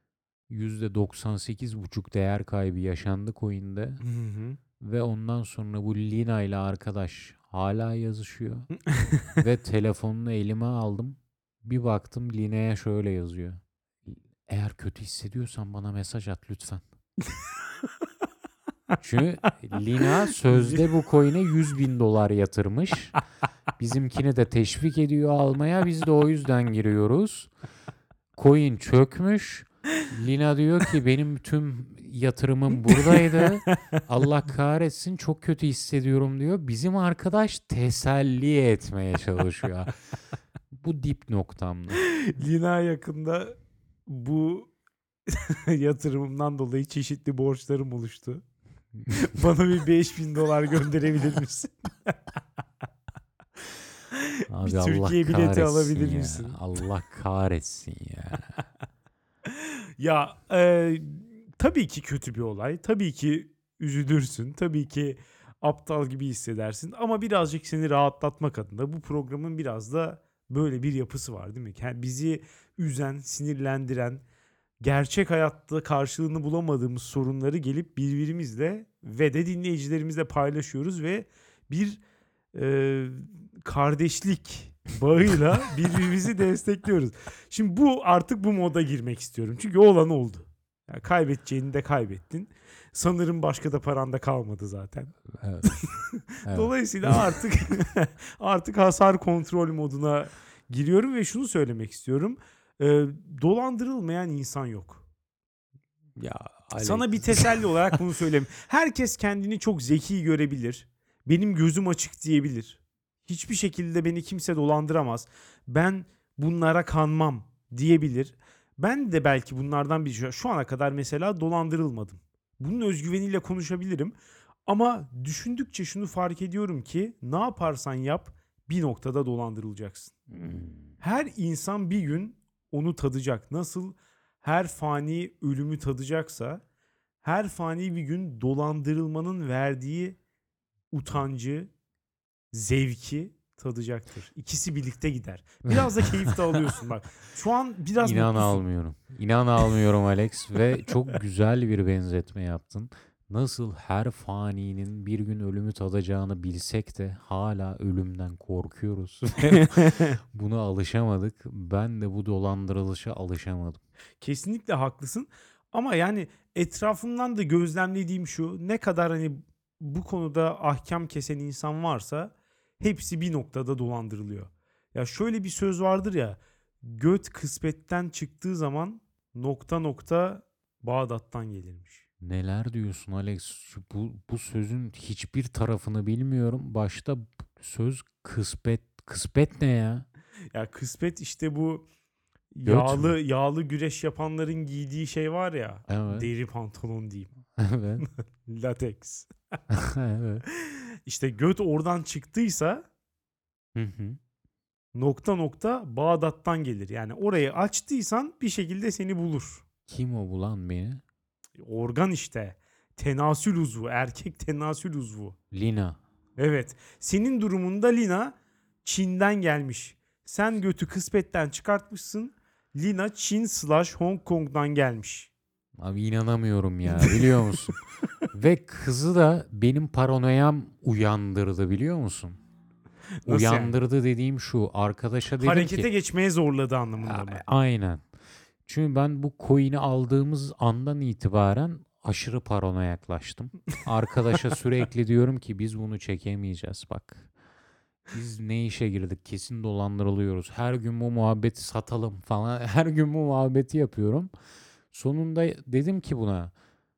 %98,5 değer kaybı yaşandı coin'de Hı hı. ve ondan sonra bu Lina ile arkadaş hala yazışıyor ve telefonunu elime aldım. Bir baktım Lina'ya şöyle yazıyor. Eğer kötü hissediyorsan bana mesaj at lütfen. Çünkü Lina sözde bu coin'e 100 bin dolar yatırmış. Bizimkini de teşvik ediyor almaya. Biz de o yüzden giriyoruz. Coin çökmüş. Lina diyor ki benim tüm yatırımım buradaydı. Allah kahretsin çok kötü hissediyorum diyor. Bizim arkadaş teselli etmeye çalışıyor. Bu dip noktamdı. Lina yakında bu yatırımımdan dolayı çeşitli borçlarım oluştu. Bana bir 5000 dolar gönderebilir misin? Abi Bir Türkiye bileti alabilir ya. misin? Allah kahretsin ya. Ya e, tabii ki kötü bir olay. Tabii ki üzülürsün. Tabii ki aptal gibi hissedersin. Ama birazcık seni rahatlatmak adına bu programın biraz da böyle bir yapısı var değil mi? Yani bizi üzen, sinirlendiren, gerçek hayatta karşılığını bulamadığımız sorunları gelip birbirimizle ve de dinleyicilerimizle paylaşıyoruz ve bir e, kardeşlik bağıyla birbirimizi destekliyoruz. Şimdi bu artık bu moda girmek istiyorum. Çünkü olan oldu. Yani kaybedeceğini de kaybettin. Sanırım başka da paranda kalmadı zaten. Evet. Evet. Dolayısıyla artık artık hasar kontrol moduna giriyorum ve şunu söylemek istiyorum. Ee, dolandırılmayan insan yok. Ya Alex. Sana bir teselli olarak bunu söyleyeyim. Herkes kendini çok zeki görebilir. Benim gözüm açık diyebilir. Hiçbir şekilde beni kimse dolandıramaz. Ben bunlara kanmam diyebilir. Ben de belki bunlardan bir şu ana kadar mesela dolandırılmadım. Bunun özgüveniyle konuşabilirim. Ama düşündükçe şunu fark ediyorum ki ne yaparsan yap bir noktada dolandırılacaksın. Hmm. Her insan bir gün onu tadacak. Nasıl her fani ölümü tadacaksa her fani bir gün dolandırılmanın verdiği utancı, zevki tadacaktır. İkisi birlikte gider. Biraz da keyif de alıyorsun bak. Şu an biraz İnan mutlusun. almıyorum. İnan almıyorum Alex ve çok güzel bir benzetme yaptın. Nasıl her faninin bir gün ölümü tadacağını bilsek de hala ölümden korkuyoruz. Buna alışamadık. Ben de bu dolandırılışa alışamadım. Kesinlikle haklısın. Ama yani etrafımdan da gözlemlediğim şu ne kadar hani bu konuda ahkam kesen insan varsa hepsi bir noktada dolandırılıyor. Ya şöyle bir söz vardır ya göt kısmetten çıktığı zaman nokta nokta Bağdat'tan gelirmiş. Neler diyorsun Alex? Bu, bu sözün hiçbir tarafını bilmiyorum. Başta söz kısmet. Kısmet ne ya? Ya kısmet işte bu Göt yağlı yağlı güreş yapanların giydiği şey var ya. Evet. Deri pantolon diyeyim. Evet. Lateks. evet. İşte göt oradan çıktıysa Hı hı. nokta nokta Bağdat'tan gelir. Yani orayı açtıysan bir şekilde seni bulur. Kim o bulan beni? Organ işte. Tenasül uzvu. Erkek tenasül uzvu. Lina. Evet. Senin durumunda Lina Çin'den gelmiş. Sen götü kısmetten çıkartmışsın. Lina Çin slash Hong Kong'dan gelmiş. Abi inanamıyorum ya biliyor musun? Ve kızı da benim paranoyam uyandırdı biliyor musun? Nasıl yani? uyandırdı dediğim şu arkadaşa dedim Harekete ki geçmeye zorladı anlamında mı? A- aynen. Çünkü ben bu coin'i aldığımız andan itibaren aşırı paranoyaklaştım. Arkadaşa sürekli diyorum ki biz bunu çekemeyeceğiz bak. Biz ne işe girdik kesin dolandırılıyoruz. Her gün bu muhabbeti satalım falan. Her gün bu muhabbeti yapıyorum. Sonunda dedim ki buna